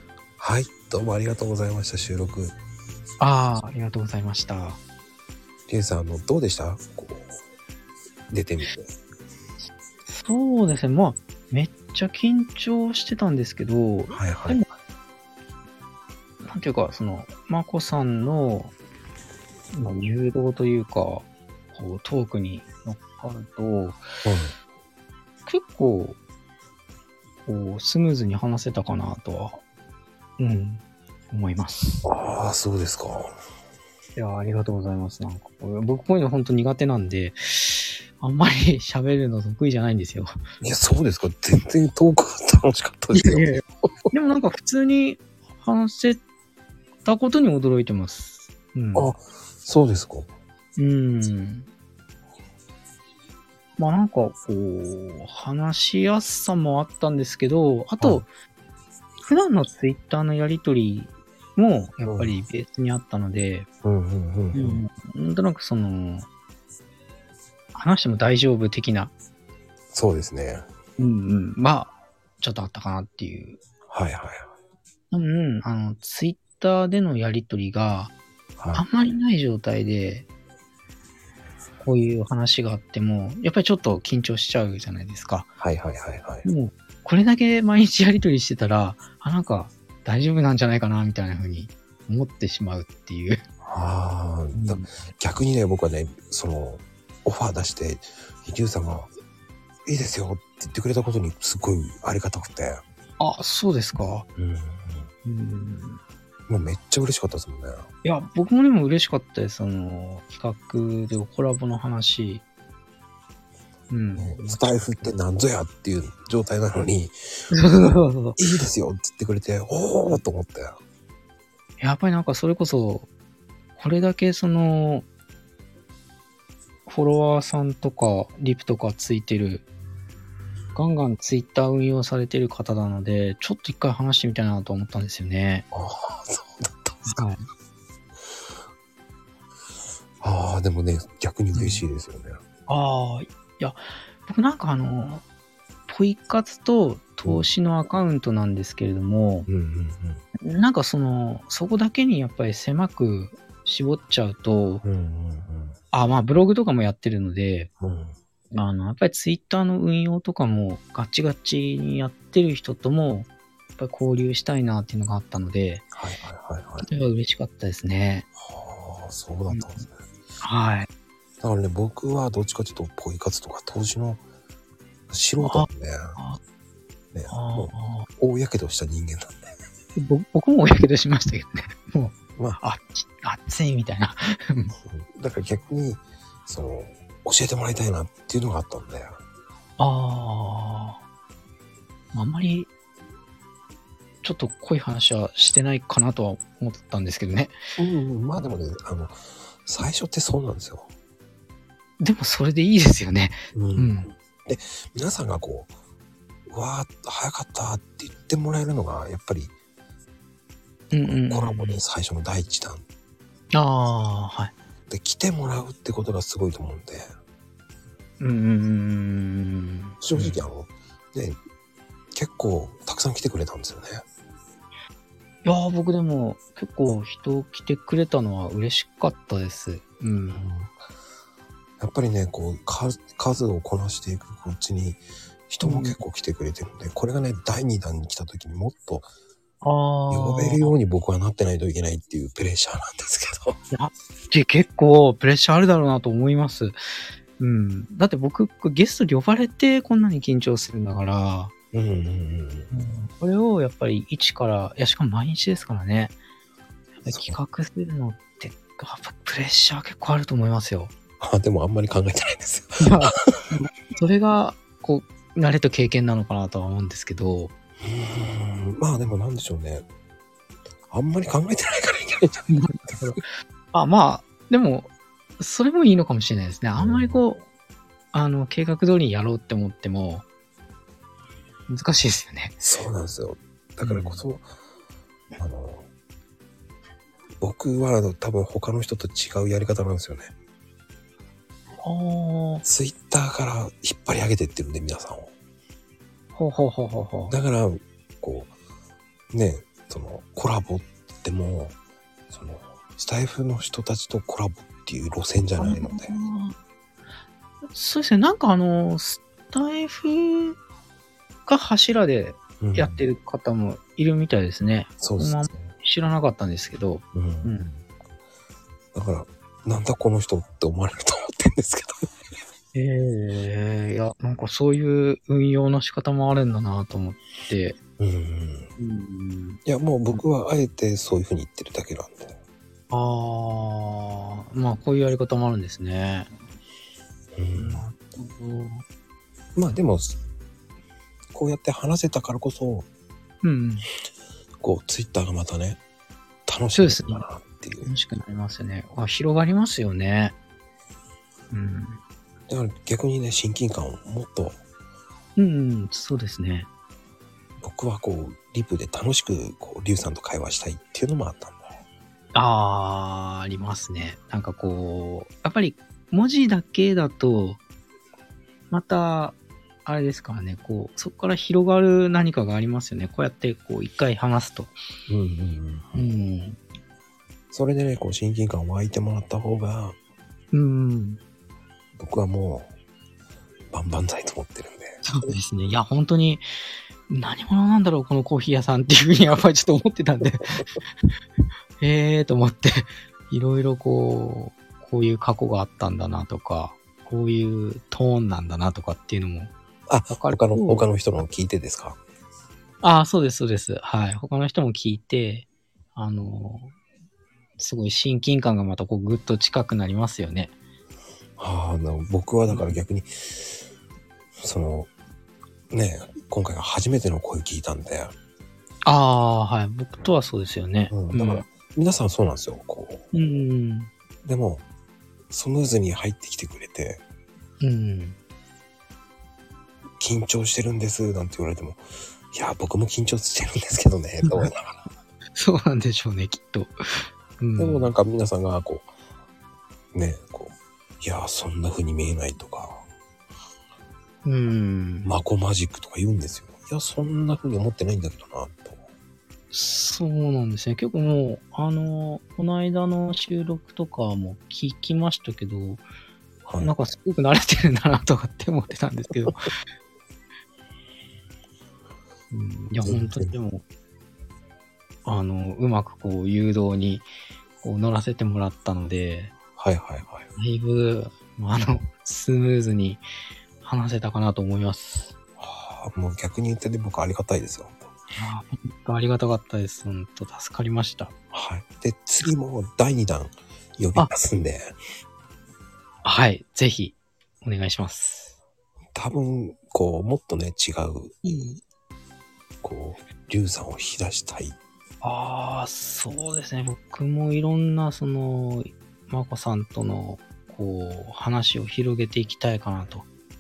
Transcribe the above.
はい、どうもありがとうございました、収録。ああ、ありがとうございました。りゅうさん、あの、どうでしたこう、出てみて。そうですね、まあ、めっちゃ緊張してたんですけど、はいはでいも。なんていうか、その、まこさんの、まあ、誘導というか、こう、トークに乗っかると、結構、こう、スムーズに話せたかなとは、うん、思います。うん、ああ、そうですか。いや、ありがとうございます。なんか、僕こういうの本当苦手なんで、あんまり喋るの得意じゃないんですよ。いや、そうですか。全然遠く楽しかったですよ。でもなんか普通に話せたことに驚いてます。うん。あそうですか。うん。まあなんかこう、話しやすさもあったんですけど、あはと、普段のツイッターのやりとりもやっぱりベースにあったので、うんうんうん。うん、なんとなくその、話しても大丈夫的な、そうですね。うんうん、まあ、ちょっとあったかなっていう。はいはい多分、あの、ツイッターでのやりとりが、はい。はあい、んまりない状態で、こういう話があっても、やっぱりちょっと緊張しちゃうじゃないですか。はいはいはいはい。もう、これだけ毎日やりとりしてたら、あ、なんか大丈夫なんじゃないかな、みたいな風に思ってしまうっていう。ああ、だ逆にね、僕はね、その、オファー出して、りゅうさんが、いいですよって言ってくれたことに、すごいありがたくて。あ、そうですか。うん。うん。もうめっちゃ嬉しかったですもんね。いや、僕もでも嬉しかったです。その、企画でコラボの話。うん。スタイフってなんぞやっていう状態なのに、いいそうそうそうそう。ですよって言ってくれて、おおと思って。やっぱりなんかそれこそ、これだけその、フォロワーさんとか、リプとかついてる、ガンガンツイッター運用されてる方なので、ちょっと一回話してみたいなと思ったんですよね。ああ、そうだったんですか。はい。ああ、でもね、逆に嬉しいですよね。ああ、いや、僕なんかあの、ポイ活と投資のアカウントなんですけれども、うんうんなんかその、そこだけにやっぱり狭く絞っちゃうと、うん。うんうんあ、まあブログとかもやってるので、うん。うんあの、やっぱりツイッターの運用とかもガチガチにやってる人とも、やっぱり交流したいなっていうのがあったので、はいはいはいはい。それは嬉しかったですね。ああ、そうだったんですね。はい。だからね、僕はどっちかというと、ポイ活とか投資の素人なんで、あね、あもう大やけどした人間なんで。 ぼ僕もおやけどしましたけどね。 もう、まあ、熱熱いみたいな。うんだから逆に、その、教えてもらいたいなっていうのがあったんだよ。ああ。あんまり、ちょっと濃い話はしてないかなとは思ったんですけどね。うんうん、まあでもね、あの、最初ってそうなんですよ。でもそれでいいですよね。うんうんで、皆さんがこう、うわー、早かったって言ってもらえるのが、やっぱりうんうん、うん。コラボで最初の第一弾。ああ、はい。で、来てもらうってことがすごいと思うんで、うんうんうんうん。正直あの、ね、結構たくさん来てくれたんですよね。いやー僕でも結構人来てくれたのは嬉しかったです。うん。やっぱりね、こう、か数をこなしていくこっちに、人も結構来てくれてるんで、これがね、第2弾に来た時にもっとあ呼べるように僕はなってないといけないっていうプレッシャーなんですけど。で結構プレッシャーあるだろうなと思います。うん。だって僕ゲストに呼ばれてこんなに緊張するんだから、うんうんうん。これをやっぱり一から、いやしかも毎日ですからね。やっぱり企画するのって、やっぱプレッシャー結構あると思いますよ。あ、でもあんまり考えてないんですよ。いやそれが、こう、慣れと経験なのかなとは思うんですけど、うんまあでもなんでしょうね。あんまり考えてないからいけないんじゃないあ、まあ、でも、それもいいのかもしれないですね。あんまりこう、あの、計画通りにやろうって思っても、難しいですよね。そうなんですよ。だからこそ、あの、僕はあの多分他の人と違うやり方なんですよね。ほうツイッターから引っ張り上げてってるんで、皆さんを。ほうほうほうほうほう。だから、こう、ね、そのコラボってもうそのスタイフの人たちとコラボっていう路線じゃないのであーそうですね、なんかあの、スタイフが柱でうんやってる方もいるみたいですね。そうですね、知らなかったんですけど。うんんだからなんだこの人って思われると思ってるんですけどええいや、なんかそういう運用の仕方もあるんだなと思って。うんいやもう僕はあえてそういうふうに言ってるだけなんでああ、まあこういうやり方もあるんですね。うんなるほど。まあでもこうやって話せたからこそうん、こうツイッターがまたね楽しそういですねかなっていう楽しくなりますね。あ広がりますよね。うん。だから逆にね親近感をもっとうん、うん、そうですね。僕はこうリプで楽しくこうリュウさんと会話したいっていうのもあったんだよああ、ありますね。なんかこう、やっぱり文字だけだと、また、あれですからね、こう、そこから広がる何かがありますよね。こうやって、こう、一回話すと。うんうんううんん。それでねこう親近感湧いてもらった方がうん。僕はもう万々歳と思ってるんでそうですね。いや、本当に、何者なんだろう、このコーヒー屋さんっていうふうに、やっぱりちょっと思ってたんで、 ええーと思って、いろいろこう、こういう過去があったんだなとか、こういうトーンなんだなとかっていうのも、あわかる他の他の人の聞いてですかああ、そうです、そうです。はい。他の人も聞いて、あの、すごい親近感がまたこうぐっと近くなりますよね。ああな僕はだから逆にそのね今回が初めての声聞いたんで、ああ、はい。僕とはそうですよね。うん、だから皆さんそうなんですよこううん。うん。でもスムーズに入ってきてくれてうん。緊張してるんですなんて言われても、いや、僕も緊張してるんですけど ね、と思いながら。そうなんでしょうね、きっと。うん、でもなんか皆さんがこう、ね、こう、いや、そんな風に見えないとか、うん。マコマジックとか言うんですよ。いや、そんな風に思ってないんだけどな、と。そうなんですね。結構もう、あの、この間の収録とかも聞きましたけど、はいなんかすごく慣れてるんだなとかって思ってたんですけど。うんいや、本当にでも、あの、うまくこう誘導にこう乗らせてもらったので、はいはいはい。だいぶ、あの、スムーズに話せたかなと思います。はあ、もう逆に言ってね、僕ありがたいですよ。いや本当ありがたかったです。本当助かりました。はい。で、次も第2弾呼びますんで、はい、ぜひ、お願いします。多分、こう、もっとね、違う、こう、龍さんを引き出したい。ああ、そうですね。僕もいろんな、その、まこさんとの、こう、話を広げていきたいかなと。